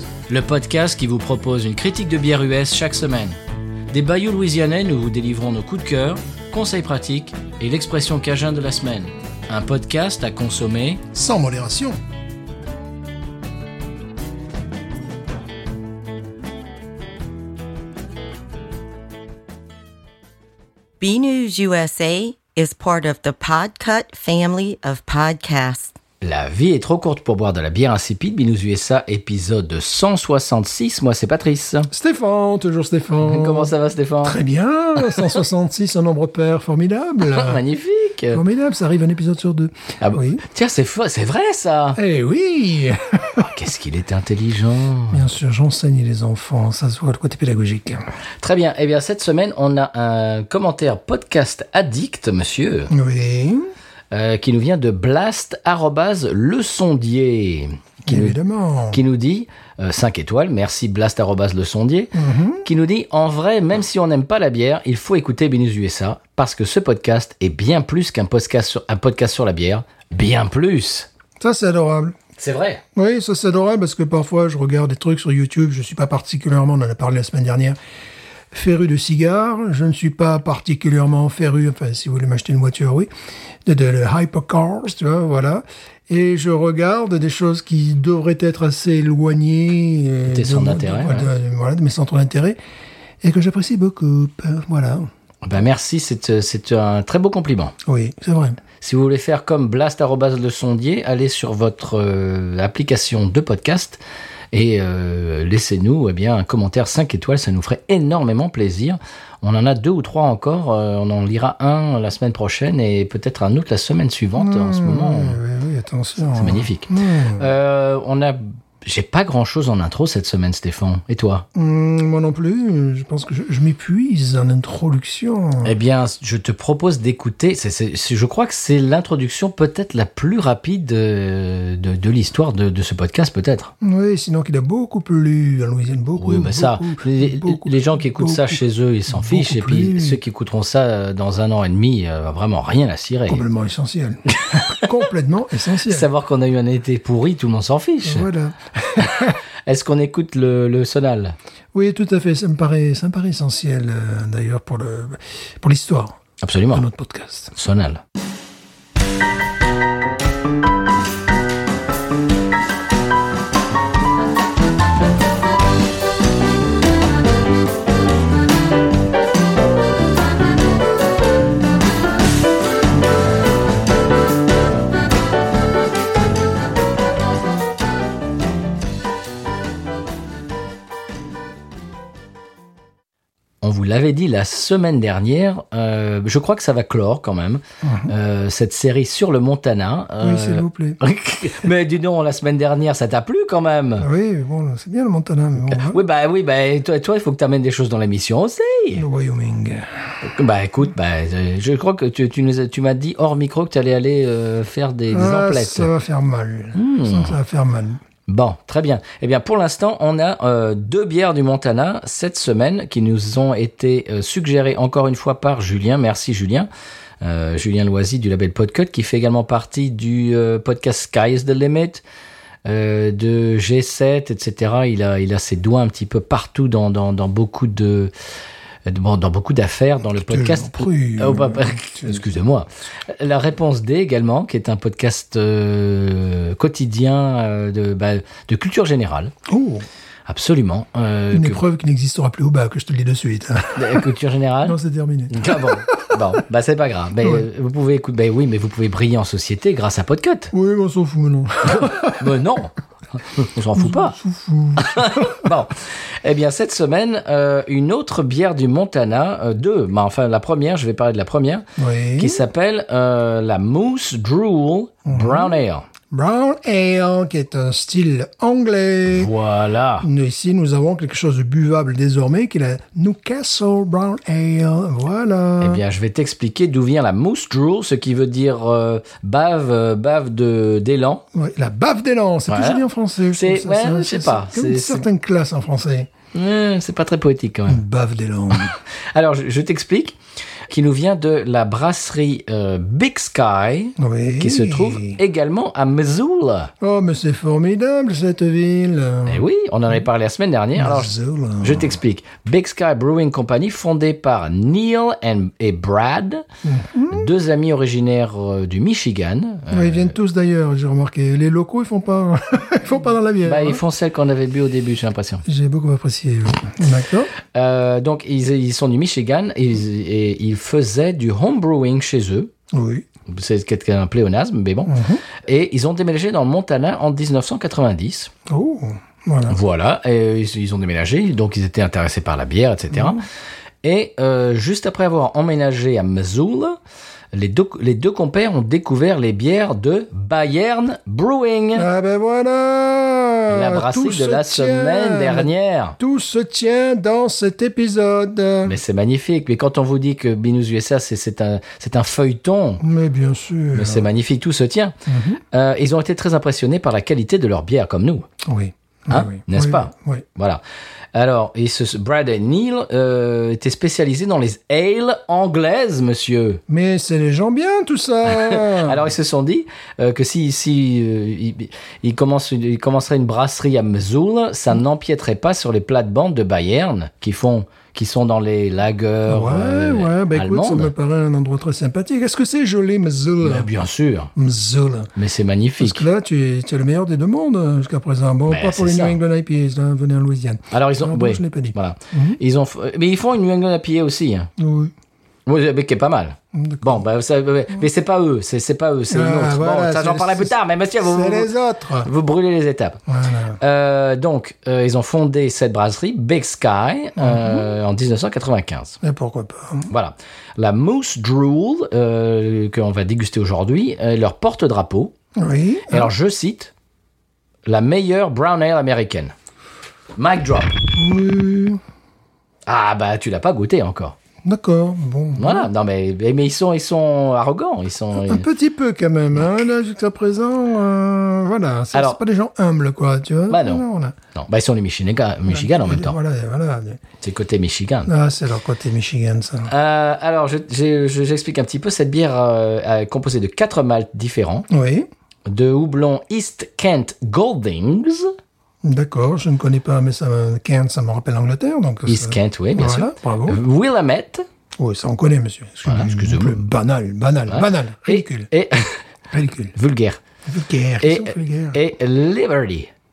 le podcast qui vous propose une critique de bière US chaque semaine. Des bayous louisianais, nous vous délivrons nos coups de cœur, conseils pratiques et l'expression cajun de la semaine. Un podcast à consommer. Sans modération. B News USA is part of the Podcut family of podcasts. La vie est trop courte pour boire de la bière insipide. Binous USA, épisode 166. Moi, c'est Patrice. Stéphane, toujours Stéphane. Comment ça va, Stéphane Oh. Très bien. 166, un nombre pair formidable. Ah, Magnifique. formidable, ça arrive un épisode sur deux. Ah bon. oui. Tiens, c'est faux, c'est vrai ça. Eh oui Qu'est-ce qu'il est intelligent. Bien sûr, j'enseigne les enfants, ça se voit le côté pédagogique. Très bien. Eh bien, cette semaine, on a un commentaire podcast addict, monsieur, Oui, euh, qui nous vient de blast arrobase, le sondier, qui, nous, évidemment. qui nous dit 5 étoiles. Merci blast arrobase, le sondier, qui nous dit en vrai, même si on n'aime pas la bière, il faut écouter Binus USA parce que ce podcast est bien plus qu'un podcast sur un podcast sur la bière, bien plus. Ça, c'est adorable. C'est vrai. Oui, ça c'est adorable parce que parfois je regarde des trucs sur YouTube, je suis pas particulièrement, on en a parlé la semaine dernière, féru de cigares, je ne suis pas particulièrement féru, enfin si vous voulez m'acheter une voiture, oui, de, de, de hypercars, tu vois, voilà. Et je regarde des choses qui devraient être assez éloignées euh, Des centres d'intérêt, de- de- voilà, de mes centres d'intérêt, et que j'apprécie beaucoup, euh, voilà. Ben merci, c'est euh, c'est un très beau compliment. Oui, c'est vrai. Si vous voulez faire comme Blast le sondier, allez sur votre euh, application de podcast et euh, laissez-nous eh bien un commentaire 5 étoiles, ça nous ferait énormément plaisir. On en a deux ou trois encore, euh, on en lira un la semaine prochaine et peut-être un autre la semaine suivante. En ce moment, Oui, oui, oui, attention. c'est magnifique. Mmh. Euh, on a, j'ai pas grand-chose en intro cette semaine, Stéphane. Et toi Mmh, moi non plus, je pense que je, je m'épuise en introduction. Eh bien, je te propose d'écouter. c'est- c'est- c'est- je crois que c'est l'introduction peut-être la plus rapide euh, de, de l'histoire de- de ce podcast, peut-être. Oui, sinon qu'il a beaucoup plu en Louisiane, beaucoup. Oui, mais ça, beaucoup, les, beaucoup, les gens qui écoutent ça beaucoup, chez eux, ils s'en beaucoup fichent. Et puis plus. ceux qui écouteront ça euh, dans un an et demi, euh, vraiment rien à cirer. Complètement essentiel. complètement essentiel. Savoir qu'on a eu un été pourri, tout le monde s'en fiche. Voilà. Est-ce qu'on écoute le, le sonal Oui, tout à fait. Ça me paraît, ça me paraît essentiel, euh, d'ailleurs, pour le, pour l'histoire Absolument. de notre podcast. Sonal. On vous l'avait dit la semaine dernière, euh, je crois que ça va clore quand même, euh, cette série sur le Montana. Mhm. Oui, euh, s'il vous plaît. Mais dis donc, la semaine dernière, ça t'a plu quand même Ah Oui, bon, c'est bien le Montana, mais bon, hein, Oui, bah oui, bah toi, toi, il faut que tu amènes des choses dans l'émission aussi. le Wyoming. Bah écoute, bah, euh, je crois que tu, tu, nous as- tu m'as dit hors micro que tu allais aller euh, faire des, des Ah, emplettes. Hmm. ça va faire mal. Ça, ça va faire mal. Bon, très bien. Eh bien, pour l'instant, on a euh, deux bières du Montana cette semaine qui nous ont été euh, suggérées encore une fois par Julien. Merci Julien. Euh, Julien Loisy du label Podcut qui fait également partie du euh, podcast Sky is the Limit. euh, de G7, etc. Il a, il a ses doigts un petit peu partout dans, dans, dans beaucoup de, euh, de- bon, dans beaucoup d'affaires dans le podcast. Je t'en prie. Oh, bah, bah, Excusez-moi. La réponse D également, qui est un podcast euh, quotidien euh, de, bah, de culture générale. Oh, Absolument. Euh, une que- Ah. épreuve qui n'existera plus au bac, je te le dis de suite. hein. la culture générale. Non, c'est terminé. Ah bon, bon, bah c'est pas grave. Mais, Ouais. euh, vous pouvez écouter. Ben oui, mais vous pouvez briller en société grâce à Podcut. Oui, on s'en fout, non. Mais non, on s'en fout pas. On s'en fout. Bon, eh bien cette semaine, euh, une autre bière du Montana, euh, deux. Bah, enfin, la première, je vais parler de la première, Oui. qui s'appelle euh, la Moose Drool Mhm. Brown Ale. Brown Ale, qui est un style anglais. Voilà. Nous, Ici, nous avons quelque chose de buvable désormais, qui est la Newcastle Brown Ale. Voilà. Eh bien, je vais t'expliquer d'où vient la moose drool, ce qui veut dire euh, bave, euh, bave de d'élan. Ouais, la bave d'élan, c'est Voilà. plus joli en français. je C'est- trouve ça, ouais, ça, je ça, sais pas, c'est Comme c'est- certaines classes en français. Hein, Hmm, c'est pas très poétique quand même. Bave d'élan. Alors, je, je t'explique. qui nous vient de la brasserie euh, Big Sky, Oui. qui se trouve également à Missoula. Oh, mais c'est formidable, cette ville. Eh oui, on en avait parlé la semaine dernière. Alors, Missoula. je t'explique. Big Sky Brewing Company, fondée par Neil and- et Brad, deux amis originaires euh, du Michigan. Euh, Ouais, ils viennent tous d'ailleurs, j'ai remarqué. Les locaux, ils font pas, ils font pas dans la bière. bah, hein. ils font celle qu'on avait bu au début, j'ai l'impression. J'ai beaucoup apprécié. oui. D'accord. Euh, donc, ils, ils sont du Michigan ils- et ils faisaient du home brewing chez eux. Oui. C'est peut-être un pléonasme, mais bon. Mhm. Et ils ont déménagé dans le Montana en 1990. Oh, voilà. Voilà, et ils, ils ont déménagé, donc ils étaient intéressés par la bière, etc. Mhm. Et euh, juste après avoir emménagé à Missoula, les deux, les deux compères ont découvert les bières de Bayern Brewing, Ah ben voilà la brasserie Euh, Tout de se la tient. semaine dernière. Tout se tient dans cet épisode. Mais Mais, c'est magnifique. Mais quand on vous dit que Binous USA, c'est- c'est un, c'est un feuilleton, Mm. bien sûr. Mais c'est magnifique, tout se tient. Mm-hmm. Euh, ils ont été très impressionnés par la qualité de leur bière, comme nous. Oui. Hein, Oui, oui. n'est-ce Oui, pas Oui. Voilà. Alors, et ce, ce Brad et Neil euh, étaient spécialisés dans les ales anglaises, monsieur. Mais c'est les gens bien, tout ça Alors, ils se sont dit euh, que si, si euh, ils, ils commencent une- ils commenceraient une brasserie à Missoula, ça Mm. n'empiéterait pas sur les plates-bandes de Bayern qui font qui sont dans les lagers Ouais, euh, ouais, bah écoute, ça allemandes. me paraît un endroit très sympathique. Est-ce que c'est joli, Mais Missoula bien sûr, Missoula. mais c'est Parce magnifique. que là, tu es, tu es le meilleur des deux mondes euh, jusqu'à présent. Bon, Ben, pas pour c'est les New ça. England IPAs, là, venez en Louisiane. Alors ils ont, Pardon, ouais, je l'ai pas dit. Mhm. voilà, ils ont, f- mais ils font une New England IPA aussi. Hein. Oui. Oui, mais qui est pas mal. Bon, bah, ça- mais mais c'est pas eux, c'est c'est pas eux, c'est une Ah, autre. voilà, bon, ça, c'est- j'en parlerai plus tard, mais monsieur, vous, vous, C'est les autres. vous brûlez les étapes. Voilà. Euh, donc, euh, ils ont fondé cette brasserie, Big Sky, Mhm. euh, en 1995. Et pourquoi pas Voilà. La Moose Drool, euh, qu'on va déguster aujourd'hui, euh, est leur porte-drapeau. Oui. Et Alors, je cite, la meilleure brown ale américaine. Mic drop. Oui. Ah, bah, tu l'as pas goûté encore. D'accord. Bon. Voilà. Non, mais, mais ils sont, ils sont arrogants. Ils sont. Un petit peu quand même, hein. là jusqu'à présent, euh, voilà, c'est Alors- c'est pas des gens humbles quoi, tu vois. Bah non. là. Non, bah ils sont du Michigan, Michigan en même temps. Voilà, voilà. C'est côté Michigan. Ah, c'est leur côté Michigan ça. Euh, alors, je- j'ai- je- j'explique un petit peu. Cette bière euh, est composée de quatre maltes différents, Oui, de houblon East Kent Goldings. d'accord, je ne connais pas, mais ça, me- Cairns, ça me rappelle l'Angleterre, donc. East ça- Kent, oui, bien voilà, sûr. bravo. Euh, Willamette. Oui, ça on connaît, monsieur. Excusez-moi. Bleu, Banal, banal, banal, Et- ridicule, Et, ridicule. vulgaire. Vulgaire, Et, ils sont vulgaires. et Liberty.